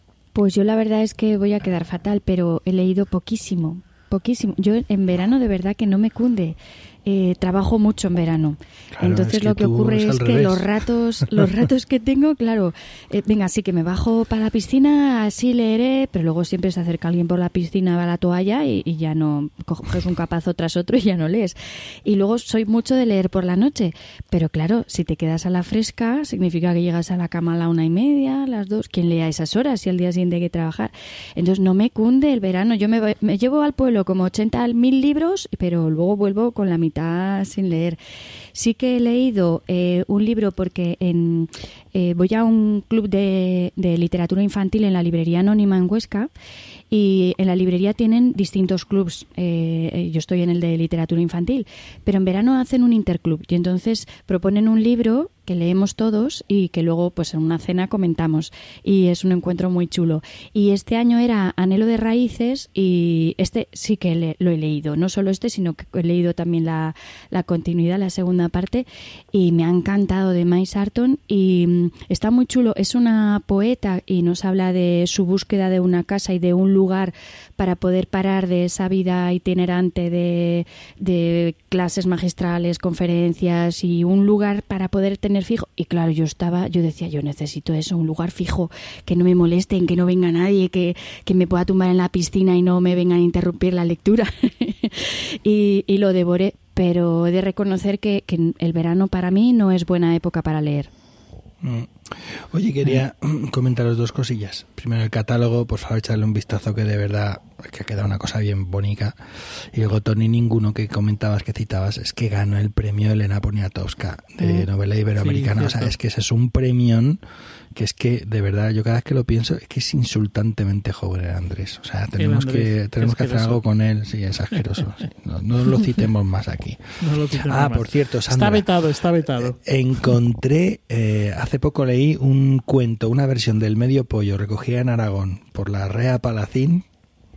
Pues yo la verdad es que voy a quedar fatal, pero he leído poquísimo, poquísimo. Yo en verano de verdad que no me cunde. Eh, trabajo mucho en verano. Entonces lo que ocurre es, que los ratos, los ratos que tengo, claro, eh, venga, sí que me bajo para la piscina, así leeré, pero luego siempre se acerca alguien por la piscina, va a la toalla y, ya no coges un capazo tras otro y ya no lees. Y luego soy mucho de leer por la noche, pero claro, si te quedas a la fresca, significa que llegas a la cama a la una y media, a las dos, quien lea esas horas y al día siguiente hay que trabajar. Entonces no me cunde el verano, yo me, me llevo al pueblo como 80 mil libros, pero luego vuelvo con la mitad sin leer. Sí que he leído eh, un libro porque en, eh, voy a un club de, de literatura infantil en la librería anónima en Huesca y en la librería tienen distintos clubs. Eh, yo estoy en el de literatura infantil, pero en verano hacen un interclub y entonces proponen un libro que leemos todos y que luego pues en una cena comentamos y es un encuentro muy chulo. Y este año era Anhelo de Raíces y este sí que lo he leído. No solo este sino que he leído también la, la continuidad la segunda parte y me ha encantado de May Sarton y mm, está muy chulo. Es una poeta y nos habla de su búsqueda de una casa y de un lugar para poder parar de esa vida itinerante de, de clases magistrales conferencias y un lugar para poder tener fijo. Y claro, yo estaba, yo decía, yo necesito eso, un lugar fijo, que no me molesten, que no venga nadie, que, que me pueda tumbar en la piscina y no me vengan a interrumpir la lectura. y, lo devoré, pero he de reconocer que, que el verano para mí no es buena época para leer. Oye, quería comentaros dos cosillas. Primero el catálogo, por favor, echarle un vistazo que de verdad que ha quedado una cosa bien bonita. Y luego, Tony, ninguno que comentabas, que citabas, es que ganó el premio Elena Poniatowska de mm. novela iberoamericana. o sea, es que ese es un premio que es que, de verdad, yo cada vez que lo pienso, es que es insultantemente joven Andrés. O sea, tenemos que tenemos que hacer algo con él. Sí, es asqueroso. No, lo citemos más aquí. ah, por cierto, Sandra. Está vetado, está vetado. Encontré, eh, hace poco leí un cuento, una versión del Medio Pollo recogida en Aragón por la Rea Palacín